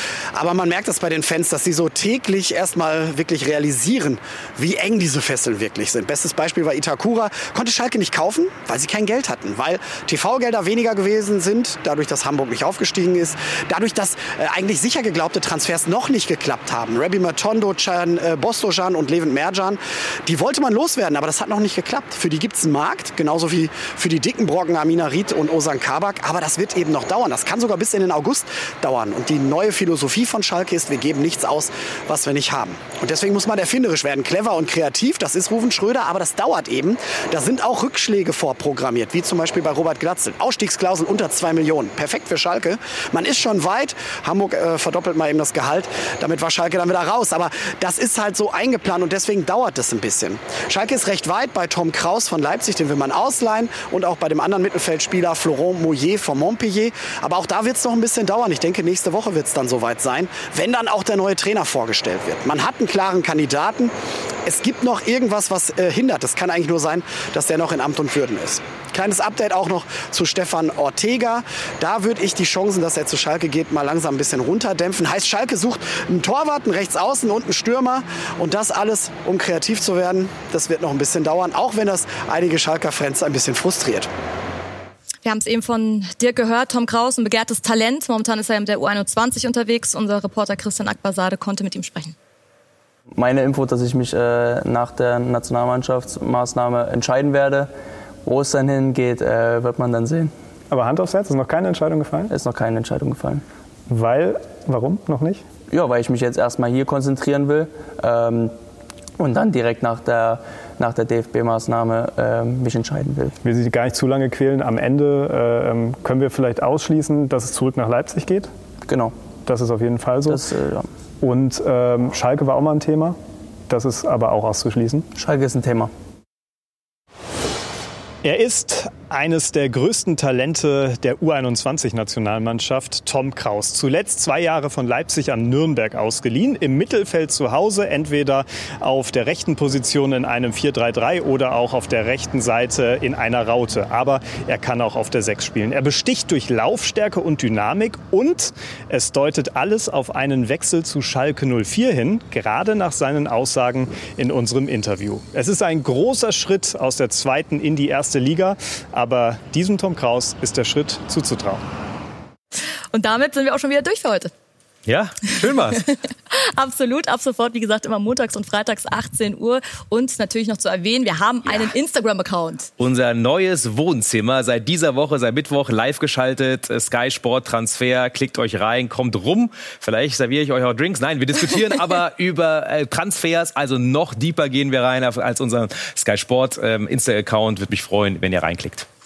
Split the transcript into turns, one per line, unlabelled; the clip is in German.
aber man merkt das bei den Fans, dass sie so täglich erstmal wirklich realisieren, wie eng diese Fesseln wirklich sind. Bestes Beispiel war Itakura, konnte Schalke nicht kaufen, weil sie kein Geld hatten, weil TV-Gelder weniger gewesen sind, dadurch, dass Hamburg nicht aufgestiegen ist, dadurch, dass äh, eigentlich sicher geglaubte Transfers noch nicht geklappt haben. Rabbi Matondo, Can, äh, Bostojan und Levent Merjan, die wollte man loswerden, aber das hat noch nicht geklappt. Für die gibt es einen Markt, genauso wie für die dicken Brocken Amina Ried und Osan Stefan Kabak. Aber das wird eben noch dauern. Das kann sogar bis in den August dauern. Und die neue Philosophie von Schalke ist, wir geben nichts aus, was wir nicht haben. Und deswegen muss man erfinderisch werden, clever und kreativ. Das ist Rufen Schröder, aber das dauert eben. Da sind auch Rückschläge vorprogrammiert, wie zum Beispiel bei Robert Glatzel. Ausstiegsklausel unter 2 Millionen. Perfekt für Schalke. Man ist schon weit. Hamburg äh, verdoppelt mal eben das Gehalt. Damit war Schalke dann wieder raus. Aber das ist halt so eingeplant und deswegen dauert das ein bisschen. Schalke ist recht weit bei Tom Kraus von Leipzig, den will man ausleihen. Und auch bei dem anderen Mittelfeldspieler Florent Moyer von Montpellier. Aber auch da wird es noch ein bisschen dauern. Ich denke, nächste Woche wird es dann soweit sein, wenn dann auch der neue Trainer vorgestellt wird. Man hat einen klaren Kandidaten. Es gibt noch irgendwas, was äh, hindert. Es kann eigentlich nur sein, dass der noch in Amt und Würden ist. Kleines Update auch noch zu Stefan Ortega. Da würde ich die Chancen, dass er zu Schalke geht, mal langsam ein bisschen runterdämpfen. Heißt, Schalke sucht einen Torwart, einen Rechtsaußen und einen Stürmer. Und das alles, um kreativ zu werden, das wird noch ein bisschen dauern. Auch wenn das einige Schalker-Fans ein bisschen frustriert.
Wir haben es eben von dir gehört, Tom Kraus, ein begehrtes Talent. Momentan ist er in der U21 unterwegs. Unser Reporter Christian Akbasade konnte mit ihm sprechen.
Meine Info, dass ich mich äh, nach der Nationalmannschaftsmaßnahme entscheiden werde. Wo es dann hingeht, äh, wird man dann sehen.
Aber Hand aufs Herz, ist noch keine Entscheidung gefallen?
Ist noch keine Entscheidung gefallen.
Weil, warum noch nicht?
Ja, weil ich mich jetzt erstmal hier konzentrieren will ähm, und dann direkt nach der nach der DFB-Maßnahme äh, mich entscheiden will.
Ich will Sie gar nicht zu lange quälen. Am Ende äh, ähm, können wir vielleicht ausschließen, dass es zurück nach Leipzig geht?
Genau.
Das ist auf jeden Fall so.
Das, äh, ja.
Und ähm, Schalke war auch mal ein Thema. Das ist aber auch auszuschließen.
Schalke ist ein Thema.
Er ist eines der größten Talente der U21-Nationalmannschaft, Tom Kraus. Zuletzt zwei Jahre von Leipzig an Nürnberg ausgeliehen. Im Mittelfeld zu Hause, entweder auf der rechten Position in einem 4-3-3 oder auch auf der rechten Seite in einer Raute. Aber er kann auch auf der 6 spielen. Er besticht durch Laufstärke und Dynamik und es deutet alles auf einen Wechsel zu Schalke 04 hin, gerade nach seinen Aussagen in unserem Interview. Es ist ein großer Schritt aus der zweiten in die erste Liga. Aber diesem Tom Kraus ist der Schritt zuzutrauen.
Und damit sind wir auch schon wieder durch für heute.
Ja, schön war's.
Absolut, ab sofort, wie gesagt, immer montags und freitags 18 Uhr. Und natürlich noch zu erwähnen, wir haben ja. einen Instagram-Account.
Unser neues Wohnzimmer, seit dieser Woche, seit Mittwoch live geschaltet. Sky Sport Transfer, klickt euch rein, kommt rum. Vielleicht serviere ich euch auch Drinks. Nein, wir diskutieren aber über äh, Transfers. Also noch deeper gehen wir rein als unseren Sky Sport ähm, Insta-Account. Würde mich freuen, wenn ihr reinklickt.